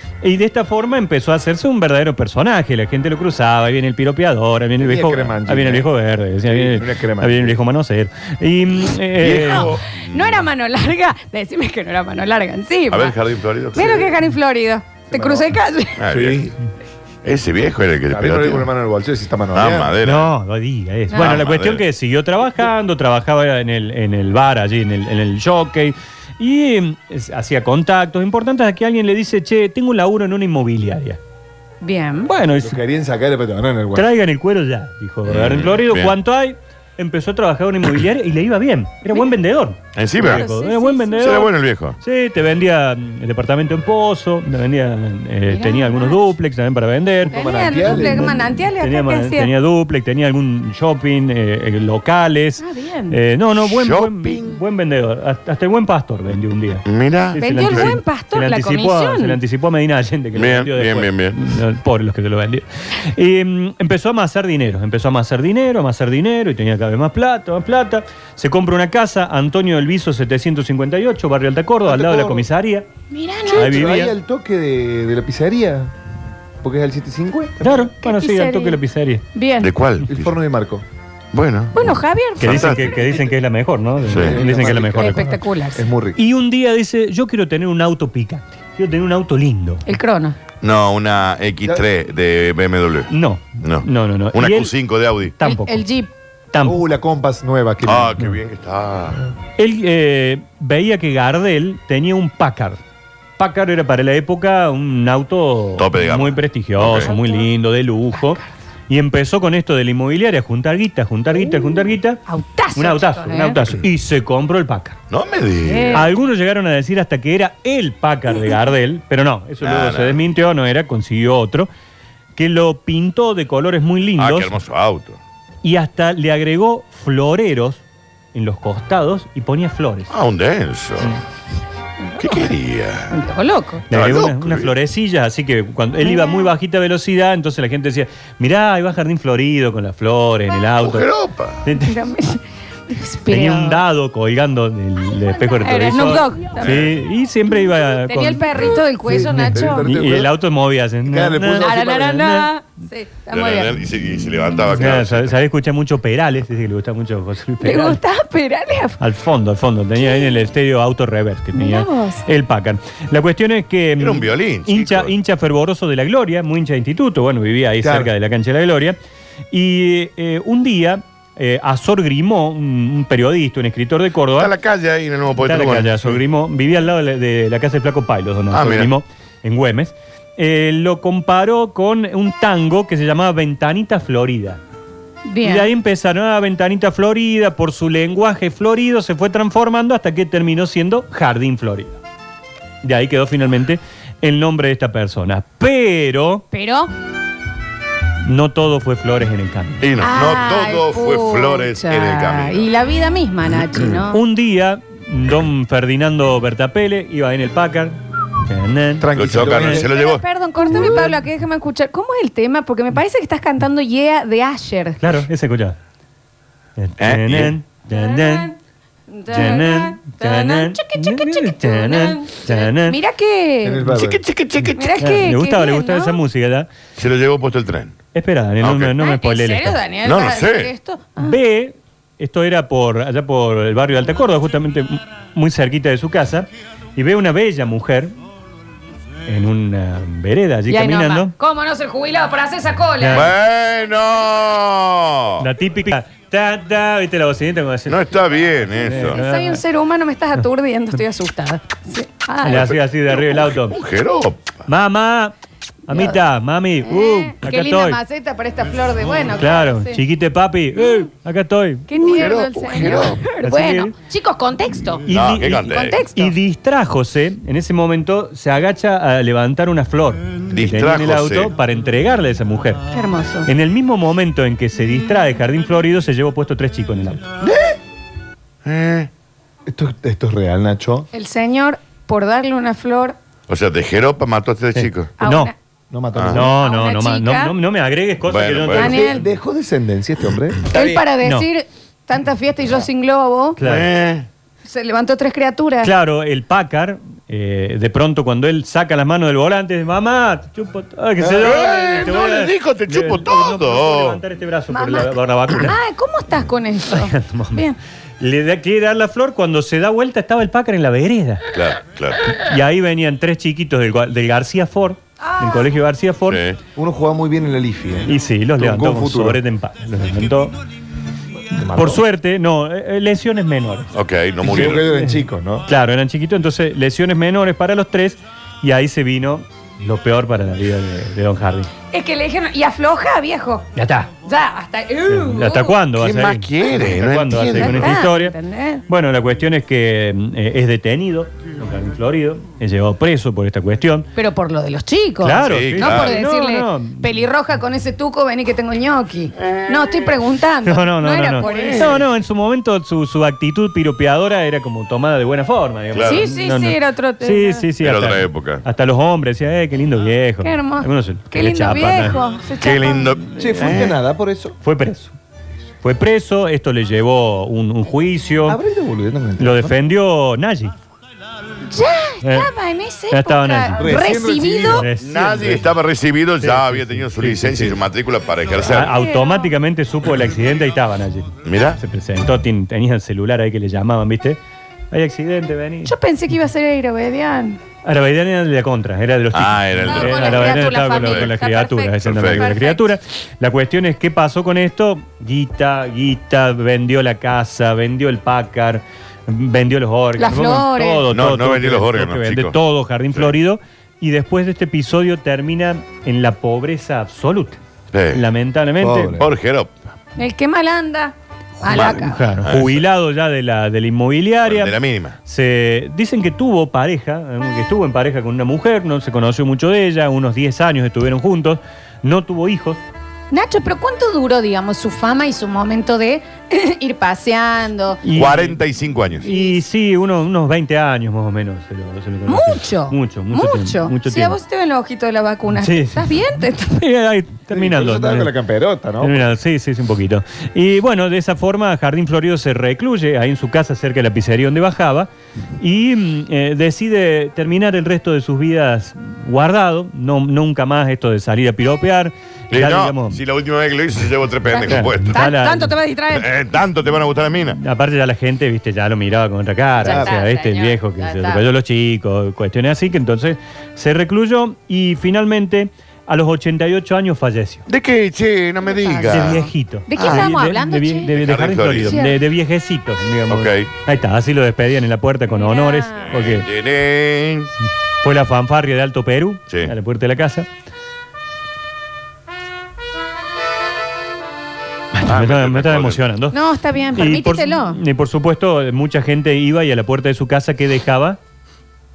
Y de esta forma empezó a hacerse un verdadero personaje. La gente lo cruzaba, ahí viene el piropeador, ahí viene el Tenía viejo, crema angina. ahí viene el viejo verde, decía, ahí viene, tenía crema ahí viene el viejo manoser. Y, mm, eh, Viejo. No era mano larga. Decime que no era mano larga encima. a ver, Jardín Florido. Mira que Jardín Florido. Te crucé de calle. Ah, viejo. Ese viejo era el que te Jardín Florido con pegó. la mano en el bolsillo y si está mano. Ah, madera. No, no diga eso. No. Bueno, la Madre. cuestión que siguió trabajando, trabajaba en el, en el bar allí, en el, en el jockey, y mm, es- hacía contactos importantes a que alguien le dice, che, tengo un laburo en una inmobiliaria. Bien. Bueno, Lo dice, querían sacar el petón en el bolsillo. traigan el cuero ya, dijo Bernardo Mm, Florido. bien. ¿Cuánto hay? Empezó a trabajar en una inmobiliaria y le iba bien. Era buen vendedor. Encima. Claro, sí, era sí, buen sí. vendedor. Será bueno el viejo. Sí, te vendía mm, el departamento en Pozo, te vendía, eh, Mirá, tenía algunos Nacho. duplex también para vender. Tenía manantiales. duplex, manantiales Tenía, acá que man- hacía. tenía duplex, tenía algún shopping, eh, eh, locales. Ah, bien. Eh, no, no, buen, Shopping. buen, buen vendedor. Hasta, hasta el buen pastor vendió un día. Mira. Sí, se Ah, Vendió le el anticipó- buen pastor, se le la anticipó a- comisión. Se le anticipó a Medina Allende. Que lo Bien, vendió bien, después. bien, No, Pobres los que se lo vendieron. Y, mm, empezó a amasar dinero, empezó a amasar dinero, a amasar dinero y tenía cada vez más plata, más plata. Se compra una casa, Antonio Elviso 758, Barrio Alta Córdoba, al Alta lado de la Córdoba. comisaría. Mirá, Ahí no. Pero ahí vivía. al toque de, de la pizzería. Porque es el 750. Claro, bueno, sí, pizzería? al toque de la pizzería. ¿De Bien. cuál? El forno de Marco. Bueno. Bueno, Javier, Que fue dicen que, Fantástico. que dicen que es la mejor, ¿no? Sí. Dicen que es la mejor. de Córdoba. espectacular. Es muy rico. Y un día dice, yo quiero tener un auto picante, quiero tener un auto lindo. El crono. No, una X3 de BMW. No, No. no, no. no. Una Y él Q5 de Audi. Tampoco. El, el Jeep. tampoco. Uh, la compas nueva. que- Ah, qué bien que está. Él eh, veía que Gardel tenía un Packard. Packard era para la época un auto Tope de gama. muy prestigioso, Ok. muy lindo, de lujo. Y empezó con esto de la inmobiliaria, juntar guita, juntar guita, juntar guita. Uh, Autazo. Un autazo, chicos, un ¿eh? autazo. Y se compró el Packard. No me digas. Eh. Algunos llegaron a decir hasta que era el Packard de Gardel, pero no, eso Nah, luego nah. se desmintió, no era, consiguió otro, que lo pintó de colores muy Ah, lindos qué hermoso auto. y hasta le agregó floreros en los costados y ponía flores. Ah, un denso. ¿Qué quería? Un todo loco. Le Ah, agregó loco, unas unas eh. florecillas, así que cuando él iba a muy bajita velocidad, entonces la gente decía, mirá, ahí va Jardín Florido con las flores en el auto. Mujeropa. Tenía un dado colgando del espejo del Era Snoop retrovisor. Dogg Sí, también. y siempre iba con- Tenía el perrito del cuello, Sí, Nacho. el perrito. Y, y el auto movía. así, Claro, le na, puso na, Na, así na, na, na. Sí, está muy bien. Y se, y se levantaba, Claro, claro. sabe, sabe escuchar mucho Perales, dice que le gusta mucho José Luis ¿Le Perales. gustaba Perales a Al fondo, al fondo. Tenía ahí en el estéreo auto reverse que tenía Mirá vos. el Packard. La cuestión es que. Era un mm, violín, Hincha, chicos. hincha fervoroso de la Gloria, muy hincha de instituto. Bueno, vivía ahí Claro. cerca de la cancha de la Gloria. Y eh, un día, eh, Azor Grimó, un, un periodista, un escritor de Córdoba. Está la calle ahí en el nuevo Está poeta. en la calle Azor Grimó. Vivía al lado de la, de la casa de Flaco Pailos, don Ah, Azor mira. Grimó, en Güemes. Eh, lo comparó con un tango que se llamaba Ventanita Florida. Bien. Y de ahí empezaron a Ventanita Florida, por su lenguaje florido, se fue transformando hasta que terminó siendo Jardín Florida. De ahí quedó finalmente el nombre de esta persona. Pero Pero. no todo fue flores en el camino. Y no, Ay, no todo pucha. fue flores en el camino. Y la vida misma, Nachi, ¿no? Un día, don Ferdinando Bertapele iba en el Packard. Tanan. Lo Tranquilo. eh. chocaron, se lo Pero, llevó. Perdón, córtame, Pablo, aquí déjame escuchar. ¿Cómo es el tema? Porque me parece que estás cantando Yeah de Asher. Claro, ese escuchá. Tanan, Ah, tanan, tanan, tanan, tanan, tanan. Mira En el que. barrio. Chiqui, chiqui, chiqui, chiqui. Mira que. Le gustaba, que le bien, gustaba ¿no? esa música, ¿verdad? Se lo llevó puesto el tren. Espera, Daniel, Ah, no, ok. me- no Ah, me ¿En spoilees serio, esto. Daniel? No, no ¿Vas a sé. hacer esto? B Esto era por allá por el barrio de Alta Córdoba, justamente m- muy cerquita de su casa. Y ve una bella mujer en una vereda allí Y ahí caminando. nomás. ¿Cómo no ser jubilado para hacer esa cola? Bueno. La típica. Ta, ta, ¿Viste la bocinita? Como así. No está bien eso. no. Soy un ser humano, me estás aturdiendo, estoy asustada. Sí. Ah, Ay, Le hacía así de arriba del auto. Un jeropa. Mamá, mamita, mami, uh, eh, acá qué linda estoy. Uh, maceta para esta flor de bueno. Claro, sí. Mm. chiquite papi, uh, acá estoy. Qué mierda el Ujero, señor. ujero. Bueno, Así chicos, contexto. Y, No, di- qué y- contento. Contexto. y distrájose, en ese momento se agacha a levantar una flor que tenía en el Distrájose. auto para entregarle a esa mujer. Qué hermoso. En el mismo momento en que se distrae Jardín Florido, se llevó puesto tres chicos en el auto. Eh. Esto, esto es real, Nacho. El señor, por darle una flor O sea, de jeropa mató a este chico. a No. una... No mató Ah. a nadie. No, A no, una no, ma- no, chica. no, no me agregues cosas Bueno, que yo no bueno. tengo. Daniel. ¿Dejó descendencia este hombre? Él para No. decir tanta fiesta y yo sin globo, Claro. Eh. se levantó tres criaturas. Claro, el Packard, eh, de pronto cuando él saca las manos del volante, dice, mamá, te chupo todo. que se Eh, yo- te no voy a- le dijo, te chupo no, todo. No, puedo levantar este brazo por Mamá. la, por la vacuna. Ah, ¿cómo estás con eso? Mamá. Bien. Le da, quiere dar la flor, cuando se da vuelta estaba el Packard en la vereda. Claro, claro. Y ahí venían tres chiquitos del, gua- del García Ford, Ah. del colegio García Ford. Sí. Uno jugaba muy bien en la Lifi. ¿eh? Y sí, los Con- levantó con con futuro. sobrete en paz. Los levantó. Te mató. Por suerte, no, eh, lesiones menores. Ok, no Y creo que murió. eran chicos, ¿no? Claro, eran chiquitos, entonces lesiones menores para los tres. Y ahí se vino lo peor para la vida de, de Don Hardy. Es que le dijeron, y afloja, viejo. Ya está. Ya, hasta. uh, ¿Y Eh, ¿Hasta cuándo va a ¿Qué ser? más quiere? ¿Hasta No cuándo va a seguir con entiendo. esta Ya está, historia? ¿entendés? Bueno, la cuestión es que mm, eh, es detenido, don Carmen Florido, es llevado preso por esta cuestión. Pero por lo de los chicos. Claro, sí, No claro. por decirle, No, no. pelirroja con ese tuco, vení que tengo ñoqui. No, estoy preguntando. No, no, no, era no. No, por eso. no, no, en su momento su, su actitud piropeadora era como tomada de buena forma, digamos. Claro. Sí, sí, No, sí, no. era otro tema. Ah, Sí, sí, sí. Era otra época. Hasta los hombres decían, eh, qué lindo viejo. Qué hermoso. Algunos se- Qué le lindo chapan, ¿no? viejo. se Qué chapó. lindo. Eh. Che, ¿fuiste nada por eso? Fue preso. Fue preso, esto le llevó un, un juicio. ¿Habrá ido volviendo con el Lo teléfono? defendió Naji. Ya estaba en esa Eh, Ya estaba en época esa. Eh. Recién recibido. recibido. Nadie estaba recibido, ya había tenido su licencia y su matrícula para ejercer. A- automáticamente supo el accidente y estaban allí. Mirá. Se presentó, ten- tenías el celular ahí que le llamaban, ¿viste? Hay accidente, vení. Yo pensé que iba a ser Airobedian. Arabaidian era de la contra, era de los Ah, era el chicos. de- Eh, Estaba con Arabaidian las criaturas, estaba con, familia. con las Está criaturas, perfecto. exactamente, con las Perfecto. criaturas. La cuestión es, ¿qué pasó con esto? Guita, guita, vendió la casa, vendió el pácar, vendió los órganos. Las bueno, flores. Todo, No, no todo, todo vendió que- los todo órganos, que vende chicos. todo, Jardín Sí. Florido. Y después de este episodio termina en la pobreza absoluta. Sí. Lamentablemente. Pobre. Por jeropa. El que mal anda, malaca. Claro, jubilado ya de la, de la inmobiliaria. De la mínima. Se dicen que tuvo pareja, eh, Ah. que estuvo en pareja con una mujer, no se conoció mucho de ella, unos 10 años estuvieron juntos, no tuvo hijos. Nacho, pero ¿cuánto duró, digamos, su fama y su momento de ir paseando? Y, 45 años. Y sí, uno- unos 20 años más o menos. se lo- se lo conoce. Mucho. Mucho, mucho. tiempo, mucho si a tiempo. vos te ven los ojitos de la vacuna, Sí, sí. ¿estás bien? Te- Sí, ahí, Yo terminando. estaba con la camperota, ¿no? Terminando, Sí, sí, sí, un poquito. Y bueno, de esa forma Jardín Florido se recluye ahí en su casa cerca de la pizzería donde bajaba y mm, eh, decide terminar el resto de sus vidas guardado, no, nunca más esto de salir a piropear. Y Ya, no, digamos, si la última vez que lo hice se llevó tres pendejos Claro. puestos. Tan- la- Tanto te vas a distraer. Eh, tanto te van a gustar las minas. Aparte ya la gente, viste, ya lo miraba con otra cara. Ya o sea, está, este el señor, viejo que ya se está. atropelló a los chicos, cuestiones así, que entonces se recluyó y finalmente a los 88 años falleció. ¿De qué, che? No me De digas. viejito. Ah, ¿De qué estábamos hablando, De, che? vie- de- de Jardín Jardín Florido. Florido, de, de viejecito, digamos. Ok. Ahí está, así lo despedían en la puerta con Mirá. honores, porque Tererén. fue la fanfarria de Alto Perú, Sí. a la puerta de la casa. Ah, me, está- me está recuerdo. emocionando. No, está bien, Y por, permítetelo. y por supuesto, mucha gente iba y a la puerta de su casa que dejaba